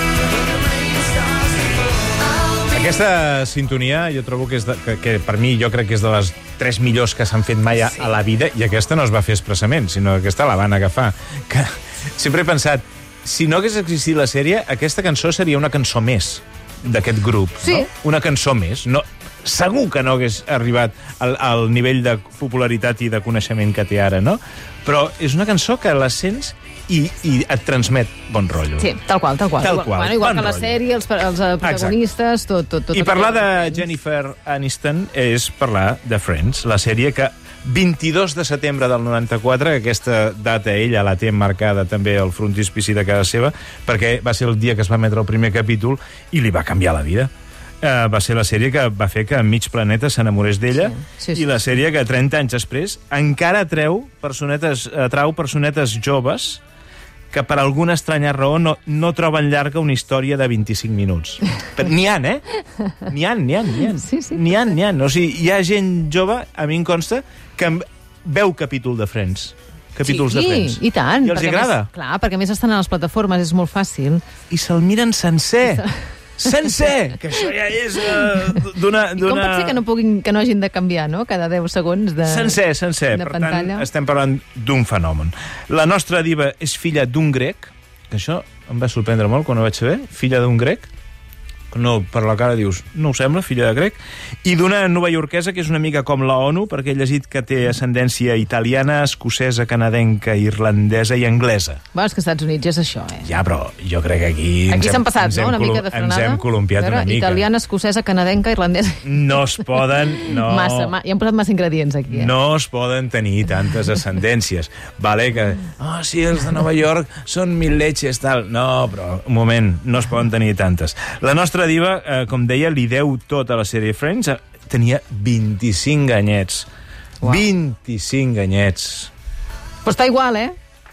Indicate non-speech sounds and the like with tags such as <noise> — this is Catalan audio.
When the rain starts to fall, I'll be Aquesta sintonia jo trobo que és de, que, que per mi jo crec que és de les tres millors que s'han fet mai a, a la vida i aquesta no es va fer expressament, sinó que aquesta la van agafar. Que, sempre he pensat, si no hagués existit la sèrie, aquesta cançó seria una cançó més d'aquest grup. Sí. No? Una cançó més. No, segur que no hagués arribat al, al nivell de popularitat i de coneixement que té ara, no? Però és una cançó que la sents i, i et transmet bon rotllo. Sí, tal qual, tal qual. Tal qual, Bueno, igual bon que la rotllo. sèrie, els, els eh, protagonistes, tot, tot, tot. I tot parlar aquest- de Jennifer Aniston és parlar de Friends, la sèrie que 22 de setembre del 94, que aquesta data ella la té marcada també al frontispici de casa seva, perquè va ser el dia que es va emetre el primer capítol i li va canviar la vida. Uh, va ser la sèrie que va fer que mig planeta s'enamorés d'ella Sí, sí, sí. i la sèrie que 30 anys després encara treu personetes, atrau personetes joves que per alguna estranya raó no, no troben llarga una història de 25 <laughs> minuts. Però N'hi ha, eh? N'hi ha, n'hi ha, n'hi ha. Sí, sí. N'hi ha, n'hi ha. O sigui, hi ha gent jove, a mi em consta, que em veu capítol de Friends. Capítols de Friends. I tant. I els perquè hi agrada. Més, clar, perquè a més estan a les plataformes, és molt fàcil. I se'l miren sencer. Sencer! Que això ja és eh, d'una... I com pot ser que no, puguin, que no hagin de canviar, no?, cada 10 segons de... Sencer, sencer. de Per pantalla. tant, estem parlant d'un fenomen. La nostra diva és filla d'un grec, que això em va sorprendre molt quan ho vaig saber, filla d'un grec, no, per la cara dius, no ho sembla, filla de grec, i d'una novaiorquesa que és una mica com la ONU, perquè he llegit que té ascendència italiana, escocesa, canadenca, irlandesa i anglesa. Bueno, és que als Estats Units és això, eh? Ja, però jo crec que aquí... ens Aquí hem- s'han passat, ens no?, hem una mica colo- de frenada. Ens hem columpiat A una veure, mica. Italiana, escocesa, canadenca, irlandesa... No es poden... No. <laughs> Massa, ma... hi han posat massa ingredients aquí, eh? No es poden tenir tantes ascendències. Vale, que... Ah, oh, sí, els de Nova York són mil leches, tal. No, però, un moment, no es poden tenir tantes. tota La nostra diva, eh, com deia, li deu tot a la sèrie Friends, eh, tenia 25 anyets. Wow. 25 anyets. Però està igual, eh?